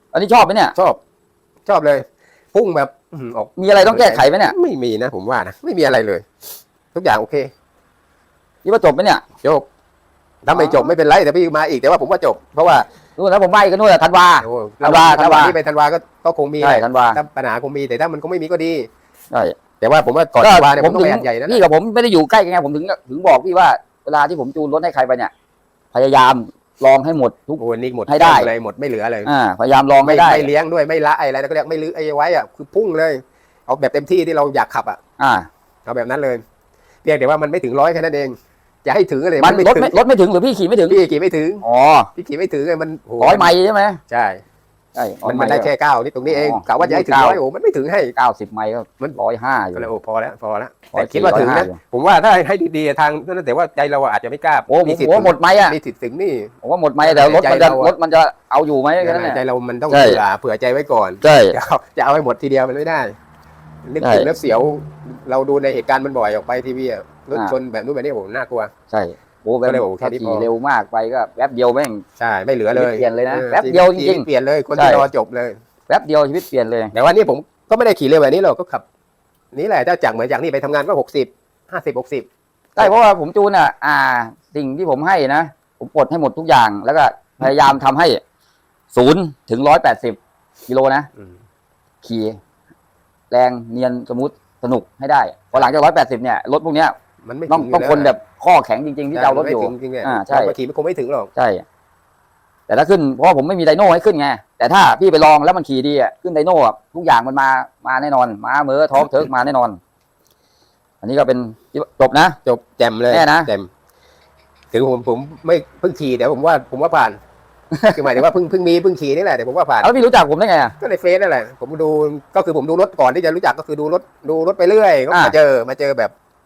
อันนี้ชอบไหมเนี่ย ชอบ ชอบเลย พุ่งแบบอื้อหือออกมีอะไรต้องแก้ไขไหมเนี่ยไม่มีนะผมว่านะไม่มีอะไรเลย ทุกอย่างโอเคคิดว่าจบไหมเนี่ยจบ ถ้าไม่อ๋อจบไม่เป็นไรแต่พี่มาอีกแต่ว่าผมว่าจบ เพราะว่านู่นแล้วผมไปกันนู่นแหละธันวา โอ้ธันวาธัธันนวาวา ที่ไปธันวาก็ก็คงมีใช่ธันวาถ้าปัญหาคงมีแต่ถ้ามันก็ไม่มีก็ดี ใช่แต่ว่าผมว่าก่อนธันวาเนี่ยผมต้องไปหัดใหญ่นะพี่กับผมไม่ได้อยู่ใกล้กันไงผมถึงถึงบอกพี่ว่าเวลาที่ผมจูนรถให้ใครไปเนี่ย พยายามลองให้หมดทุก โอ้นี่หมดให้ได้เลยหมดไม่เหลือเลยอ่าพยายามลองไม่ให้ได้ ไม่เลี้ยงด้วยไม่ละอะไรนะก็เรียกไม่ลื้อไอ้ไว้อะคือพุ่งเลย เอาแบบเต็มที่ที่เราอยากขับอะอ่า เอาแบบนั้นเลยเพียงแต่ว่ามันไม่ถึงร้อยแค่นั้นเอง จะให้ถึงอะไรมันไม่รถถึงไม่รถไม่ถึงหรือพี่ขี่ไม่ถึงพี่ขี่ไม่ถึงอ๋อพี่ขี่ไม่ถึงไงมันโโหร้อยไมล์ใช่ไหมใช่ใช่มันมันได้แค่เก้านี่ตรงนี้เองอ๋อกะว่าจะให้ถึงเก้าร้อยโอ้มันไม่ถึงให้เก้าสิบไมล์ก็มันร้อยห้าอยู่ก็เลยโอ้พอแล้วพอแล้วร้อยแต่คิดว่าถึงร้อยห้านะอยู่ผมว่าถ้าให้ดีๆทางนั่นแต่ว่าใจเราอะอาจจะไม่กล้าโอ้ผมมีสิทผมธิ์ว่าหมดไมล์อะมีสิทธิ์ถึงนี่ผมว่าหมดไมล์แต่รถมันใจจะเราอะรถมันจะเอาอยู่ไหมแค่นั้นแหละใจเรามันต้องใช่เผื่อเผื่อใจไว้ก่อนใช่จะเอาจะเอาให้หมดทีเดียวมันไม่ได้นึกใช่ถึงแล้วเสียวเราดูในเหตุการณ์มันบ่อยออกไปทีวีอะ รถอ่าชนแบบนู้นแบบนี้โอ้โหน่ากลัว ใช่โอ้แบบก็เลยโอ้แค่ถ้านี้พอขี่เร็วมากไปก็แป๊บเดียวแม่ง ใช่ไม่เหลือเลยเปลี่ยนเลยนะออแป๊บเดียวจริงๆชีวิตเปลี่ยนเลยคนใช่ที่รอจบเลย แป๊บเดียวชีวิตเปลี่ยนเลย แต่ว่านี่ผมก็ไม่ได้ขี่เร็วแบบนี้หรอกก็ขับ นี่แหละถ้าจากเหมือนจากนี่ไปทำงานก็หกสิบห้าสิบหกสิบ ใช่เพราะว่าผมจูนอะ อ่า สิ่งที่ผมให้นะ ผมปลดให้หมดทุกอย่าง แล้วก็พยายามทำให้ศูนย์ถึงร้อยแปดสิบกิโลนะ ขี่แรงเนียนสมูทสนุกให้ได้ พอหลังจากร้อยแปดสิบเนี่ย รถพวกเนี้ย มันไม่ต้องถึต้องยู่คนแล้วแบบข้อแข็งจริง ๆ ที่จะเอารถอยู่ไม่ถึงจริงๆเนี่ยอ่าใช่ เราไปขี่มันคงไม่ถึงหรอกใช่ แต่ถ้าขึ้นเพราะว่าผมไม่มีไดโน่ให้ขึ้นไง แต่ถ้าพี่ไปลองแล้วมันขี่ดีอะขึ้นไดโน่อะทุกอย่างมันมามาแน่นอนมาเมอท้องเทิร์กมาแน่นอน อันนี้ก็เป็นจบนะ จบแจมเลยแน่นะ แจมถึงผมผมไม่เพิ่งขี่แต่ผมว่าผมว่าผ่าน คือหมายถึงว่าเพิ่งเพิ่งมีเพิ่งขี่นี่แหละแต่ผมว่าผ่าน แล้วพี่รู้จักผมได้ไงอะ ก็ในเฟซนั่นแหละผมดูก็คือผมดูรถก่อนที่จะรู้จักก็คือดูรถดูรถไปเรื่อยก็อ่า มาเจอมาเจอแบบ